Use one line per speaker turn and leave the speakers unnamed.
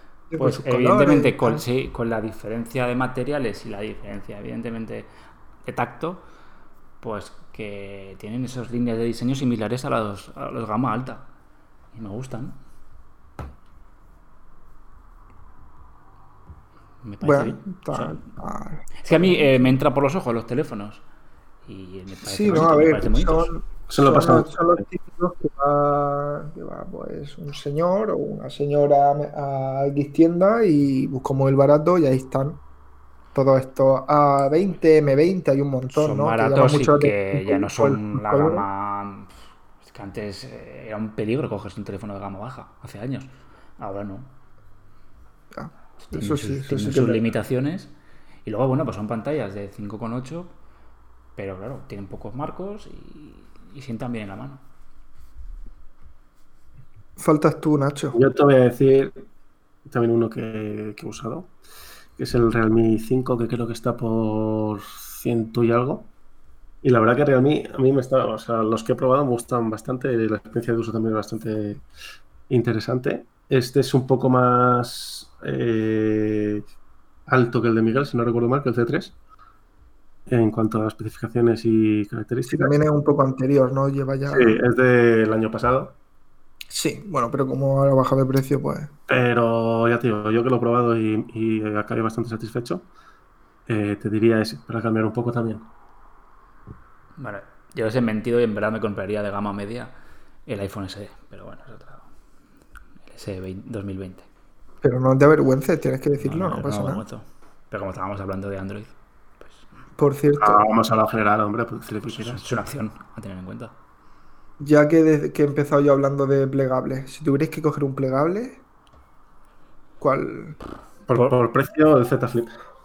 Sí,
pues
con sus
evidentemente
colores,
con,
tal.
sí, con la diferencia de materiales y la diferencia evidentemente de tacto, pues que tienen esas líneas de diseño similares a los, a los gama alta. Y me gustan. Me parece
Bueno, ah,
bien. O sea,
tal, tal.
es que a mí eh, me entra por los ojos los teléfonos. Y me parecen
Sí, no,
bonitos,
a
me
ver,
parecen
son,
bonitos.
Eso lo
son
pasa
los,
mucho.
son los típicos que va, que va, pues un señor o una señora a, a X tienda y buscamos el barato y ahí están todos estos A20, M20, hay un montón,
son
¿no? llaman
baratos y
mucho la
que
atención
ya no
por-
son
por-
la
por-
gama. Es que antes eh, era un peligro cogerse un teléfono de gama baja, hace años. Ahora no.
Ah,
Tienen
Eso
sus,
sí,
tienen
eso sí que
sus
es verdad.
limitaciones. Y luego, bueno, pues son pantallas de 5,8, pero claro, tienen pocos marcos y, y sientan bien en la mano.
Faltas tú, Nacho.
Yo te voy a decir también uno que, que he usado, que es el Realme 5, que creo que está por ciento y algo. Y la verdad que Realme, a mí me está, o sea, los que he probado me gustan bastante, la experiencia de uso también es bastante interesante. Este es un poco más eh, alto que el de Miguel, si no recuerdo mal, que el C3, en cuanto a especificaciones y
Sí,
características.
también es un poco anterior, ¿no? Lleva ya.
Sí, es del año pasado.
Sí, bueno, pero como ha bajado de precio, pues.
Pero ya te digo, yo que lo he probado y, y acabé bastante satisfecho, eh, te diría ese, para cambiar un poco también.
Vale, yo les he mentido y en verdad me compraría de gama media el iPhone SE, pero bueno, es otra. El SE 20 2020.
Pero no te avergüences, tienes que decirlo, no,
no,
pasa
no,
nada.
mucho. Pero como estábamos hablando de Android, pues
Por cierto,
Ah, vamos a la general, hombre, pues decirle que
Pues
quieras.
es una acción a tener en cuenta.
ya que, desde que he empezado yo hablando de plegables, si tuvierais que coger un plegable, ¿cuál?
Por, por precio, el Z Flip.